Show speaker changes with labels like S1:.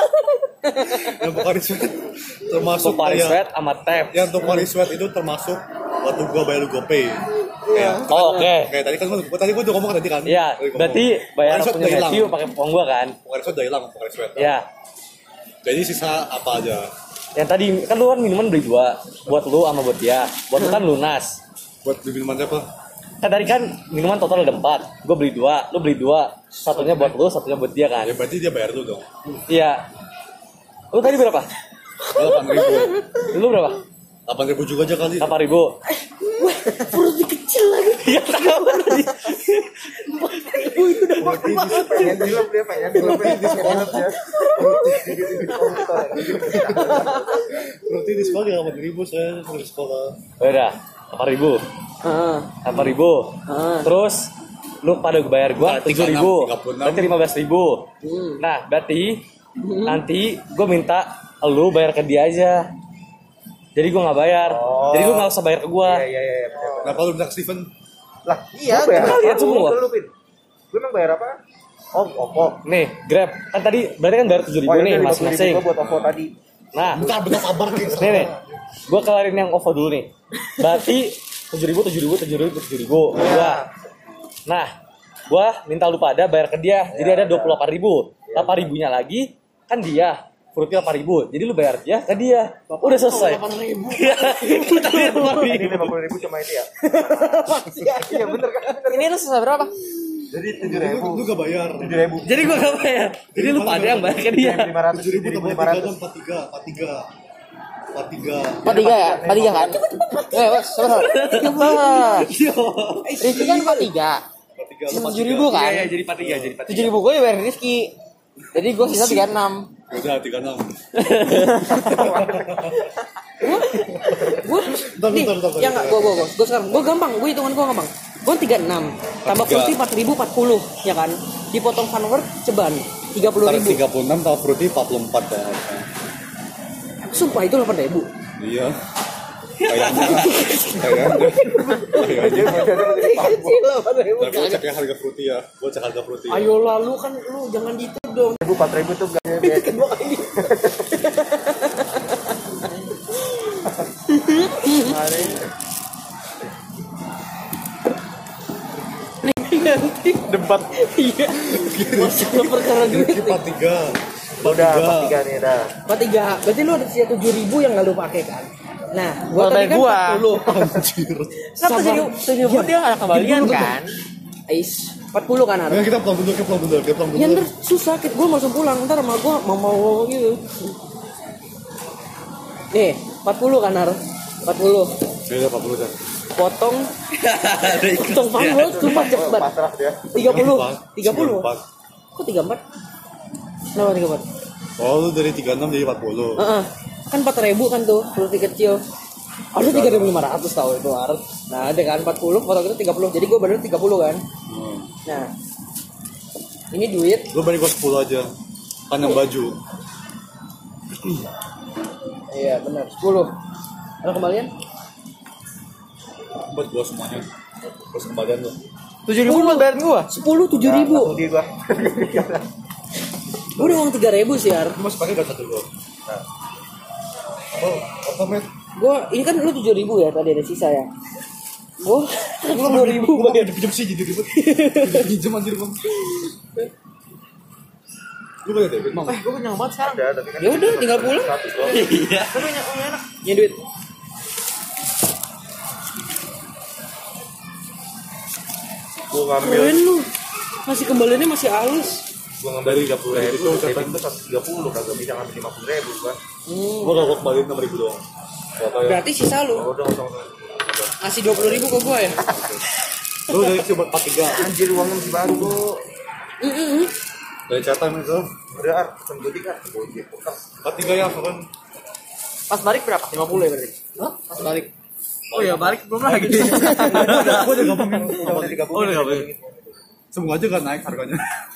S1: Yang Paris Red termasuk
S2: Sumpah
S3: Iya.
S1: yang-
S2: sweat sama tap.
S1: Yang untuk Paris Red itu termasuk waktu gua bayar lu GoPay. Iya.
S2: Oh, oke.
S1: Kayak tadi kan gua tadi gua udah ngomong tadi kan.
S2: Iya,
S1: Tadi gua
S2: berarti
S1: ngomong.
S2: bayar
S1: Paris Red
S2: punya
S1: udah hilang.
S2: Matthew pakai popong gua kan.
S1: Paris Red udah hilang Paris Red.
S2: Iya.
S1: Jadi sisa apa aja?
S2: Yang tadi kan lu kan minuman beli dua, buat lu sama buat dia. Buat lu kan lunas.
S1: Buat beli minuman siapa?
S2: Kan tadi kan minuman total ada empat, gua beli dua, lu beli dua, satunya buat lu, satunya buat dia kan.
S1: Ya berarti dia bayar lu dong.
S2: Iya. Lu tadi berapa?
S1: delapan ribu
S2: Lu berapa?
S1: delapan ribu juga aja kali
S2: Delapan ribu.
S3: Perut dikecil lagi.
S2: Iya tahu tadi.
S4: pengen dilap dia pengen dilap pengen diskonat ya
S1: berarti di sekolah di delapan ribu saya terus sekolah
S2: Udah, Oh, iya delapan ribu,
S3: Heeh.
S2: delapan ribu.
S5: Hmm.
S2: Terus lu pada bayar gua
S1: Nah,
S2: tujuh
S1: 36,
S2: ribu,
S1: 36.
S2: berarti lima belas ribu. Nah, berarti nanti gua minta lu bayar ke dia aja. Jadi gua nggak bayar, jadi gua nggak usah bayar ke gua.
S4: iya iya iya
S1: nah kalau bilang Steven
S4: lah iya
S2: Lu bayar apa? Semua.
S4: lu pin lu emang bayar apa oh oppo
S2: Nih, Grab kan tadi berarti kan bayar
S4: Oh,
S2: tujuh ribu nih masing-masing.
S4: buat oppo tadi
S2: Nah,
S1: entah bener sabar kayak
S2: Nih nih, gue kelarin yang OVO dulu nih. Berarti tujuh ribu, tujuh ribu, tujuh ribu, tujuh ribu. Gua. Nah, gue minta lu pada bayar ke dia. Jadi ada dua puluh delapan ribu. Delapan ribunya lagi kan dia. Perutnya delapan ribu. Jadi lu bayar dia ke dia. Udah selesai. Delapan ribu.
S4: ini lima puluh ribu cuma ini ya iya bener kan bener
S3: Ini lu selesai berapa?
S4: jadi tujuh ribu
S1: lu gak bayar
S4: tujuh ribu
S2: Jadi gue gak bayar. Jadi lu pada yang bayar ke dia.
S4: lima ratus
S1: tujuh ribu tambah
S4: lima
S1: tiga
S4: ratus
S1: kan empat tiga empat tiga empat tiga
S3: Empat tiga ya? Empat tiga kan? Eh, wes, sabar sabar. Rizky kan empat tiga.
S1: empat tiga empat
S3: Tujuh
S1: tiga
S3: ribu kan?
S2: Iya, jadi pati ya, jadi pati.
S3: Tujuh ribu gue dibayar Rizky. Jadi gue sisa tiga enam.
S1: Ya udah tiga enam
S5: gue
S1: Bentar,
S5: nih
S1: bentar, bentar,
S5: ya nggak gue gue gue sekarang gue gampang gue hitungan gue gampang gue tiga enam tambah kursi empat ribu empat puluh ya kan dipotong fanwork ceban tiga puluh
S1: Ntar
S5: ribu
S1: tiga puluh enam tahun fruity empat puluh empat ya
S5: sumpah itu delapan ribu
S1: iya kayaknya kayaknya kayaknya
S3: Kecil delapan ribu.
S1: Nah, gue cek ya harga fruity ya gue cek harga fruity ya.
S5: ayo lah lu kan lu jangan gitu dong
S4: ribu empat ribu tuh gak ada
S5: kedua kali nanti
S4: debat
S5: iya masuk ke perkara duit
S1: Ini empat tiga empat
S4: udah
S1: tiga
S4: empat tiga nih dah
S5: empat tiga berarti lu ada sisa tujuh ribu yang nggak lu pakai kan nah gua
S3: Kalau
S5: tadi
S3: dari
S5: kan
S3: gua.
S5: empat puluh
S1: Anjir.
S5: Kenapa
S3: Sabar.
S5: tujuh tujuh ribu Iya, dia nggak
S3: Kembalian kan?
S5: Ais, 40 kan
S1: Nah,
S5: harus.
S1: kita pelan mundur, kita pelan mundur, kita pelan
S5: Ya
S1: mundur.
S5: ntar susah, sakit gue langsung pulang ntar sama gue mau mau gitu. Nih, 40 kan harus. 40
S1: Beda 40 dah.
S5: potong potong palu lo cuma cepat
S4: pasrah dia
S5: 30
S1: 94.
S5: 30 kok 34 kenapa 34
S1: Oh, lu dari 36 jadi 40.
S5: Heeh. kan 4000 kan tuh fruity kecil harusnya 3500 tau itu harus nah dengan 40 potong itu 30 jadi gue bener 30 kan
S1: Hmm.
S5: nah ini duit
S1: Lu balik gua 10 aja. Kan yang baju.
S5: Iya benar. 10. Ada kembalian?
S1: Buat gua semuanya. Terus kembalian lu.
S3: Tujuh ribu lu bayar gue.
S5: 10 7000.
S4: rugi gua
S5: Udah uang 3000 sih, Ar.
S1: Lu masih pakai gak satu lu?
S4: Nah.
S1: Oh, apa met?
S5: Gua ini kan lu 7000 ya tadi ada sisa ya. Gua
S1: Gua Gua
S5: 10.000 bayar.
S1: nggak ada pinjam sih jadi ribet. Jadi Pinjam anjir bang. Lu bayar debit bang.
S3: Gue kenyang banget sekarang.
S4: udah tapi kan
S5: Ya udah tinggal pulang.
S2: Iya.
S5: Ya duit.
S4: gua ngambil
S5: Keren lu. Masih kembaliannya masih halus.
S4: gua ngambil tiga puluh ribu
S1: Itu
S4: saving itu satu tiga puluh kagak bisa ngambil lima puluh ribu gua Hmm.
S1: Gua gak gua kembaliin 6 ribu doang. Gak apa ya.
S5: Berarti sisa lu.
S4: Oh, udah usah usah.
S5: Ngasih 20.000 ke gua ya.
S1: Lu dari cuma 43.
S4: anjir uangnya masih baru gua
S5: Heeh.
S1: Dari catatan itu.
S4: udah ar pesen gojek ar gojek bekas
S1: 43 ya, kan.
S3: Pas balik berapa?
S5: 50 ya berarti.
S3: Hah? Pas balik. Oh ya balik belum lagi.
S1: Gua udah gabungin.
S4: udah udah tiga
S1: Oh,
S4: puluh
S1: udah gabungin. Semoga aja gak naik harganya.